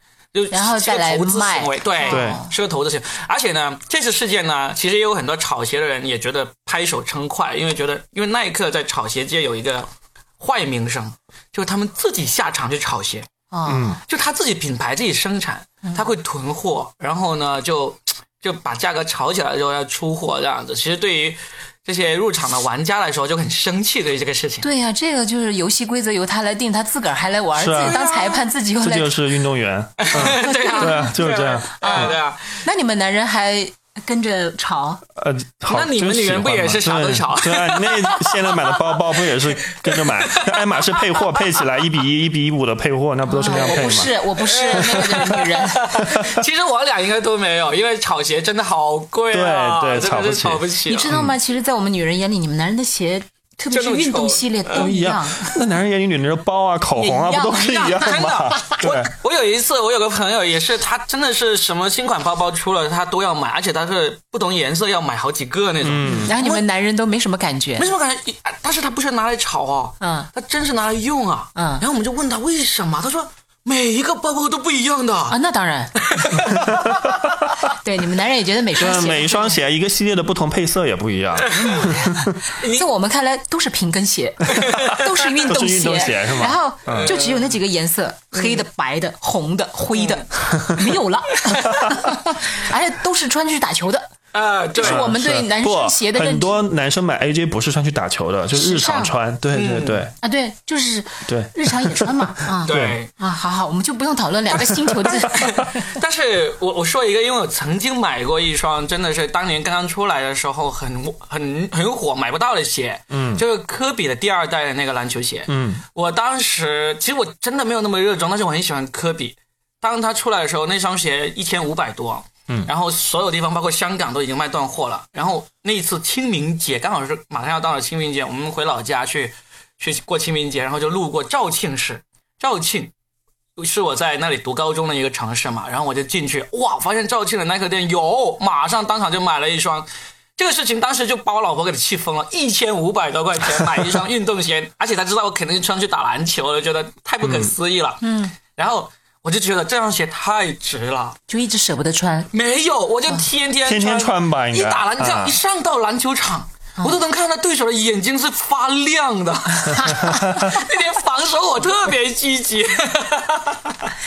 就然后再来是个投资卖行为，对对是个投资行为。而且呢，这次事件呢，其实也有很多炒鞋的人也觉得拍手称快，因为觉得因为耐克在炒鞋界有一个坏名声，就是他们自己下场去炒鞋，哦，嗯就他自己品牌自己生产，他会囤货，然后呢就就把价格炒起来之后要出货这样子。其实对于这些入场的玩家来说，就很生气对于这个事情。对呀、这个就是游戏规则由他来定，他自个儿还来玩，是啊自己当裁判，自己又这来。就是运动员， 对啊，对啊，就 是这样。嗯啊，对 啊，那你们男人还跟着吵？呃，好，那你们就女人喜欢不也嘛是啥都对少对啊，你那现在买的包包不也是跟着买？那爱马仕配货配起来一比一、一比五的配货，那不都是那样哎我配不吗？是，我不是那个女人。其实我俩应该都没有，因为炒鞋真的好贵啊，对真对的是炒炒不不起啊。你知道嗯吗？其实，在我们女人眼里，你们男人的鞋，特别是运动系列都不一嗯一样样。，那男人眼里女人的包啊、口红啊，也一样不都是一样真 吗的？对， 我有一次，我有个朋友也是，他真的是什么新款包包出了，他都要买，而且他是不同颜色要买好几个那种。然后你们男人都没什么感觉嗯没。什么感觉，啊但是他不是拿来炒哦，嗯他真是拿来用啊，嗯然后我们就问他为什么，他说每一个包包都不一样的，啊，那当然。 对，你们男人也觉得每双对，鞋，嗯每一双，鞋一个系列的不同配色也不一样，在我们看来都是平跟鞋， 都是运动都是运动鞋是吗嗯然后就只有那几个颜色，黑的、白的、红的、灰的，嗯没有了。而且都是穿去打球的，啊，对这是我们对是男生鞋的不很认知多男生买 AJ 不是上去打球的，就是日常时尚穿。对对对啊。对，就是对日常也穿嘛啊。对。啊，好好，我们就不用讨论两个星 球的。 但是我我说一个，因为我曾经买过一双，真的是当年刚刚出来的时候很很很火，买不到的鞋，嗯，就是科比的第二代的那个篮球鞋，嗯，我当时其实我真的没有那么热衷，但是我很喜欢科比。当他出来的时候，那双鞋一千五百多，嗯，然后所有地方包括香港都已经卖断货了。然后那一次清明节刚好是马上要到了清明节，我们回老家去去过清明节，然后就路过肇庆市，肇庆是我在那里读高中的一个城市嘛，然后我就进去，哇，发现肇庆的耐克店有，马上当场就买了一双。这个事情当时就把我老婆给气疯了，一千五百多块钱买一双运动鞋，而且她知道我肯定穿去打篮球了，觉得太不可思议了。嗯，然后我就觉得这双鞋太值了，就一直舍不得穿。没有，我就天天啊天天穿吧应一该打篮啊球，一上到篮球场，我都能看到对手的眼睛是发亮 的， 那天防守我特别积极。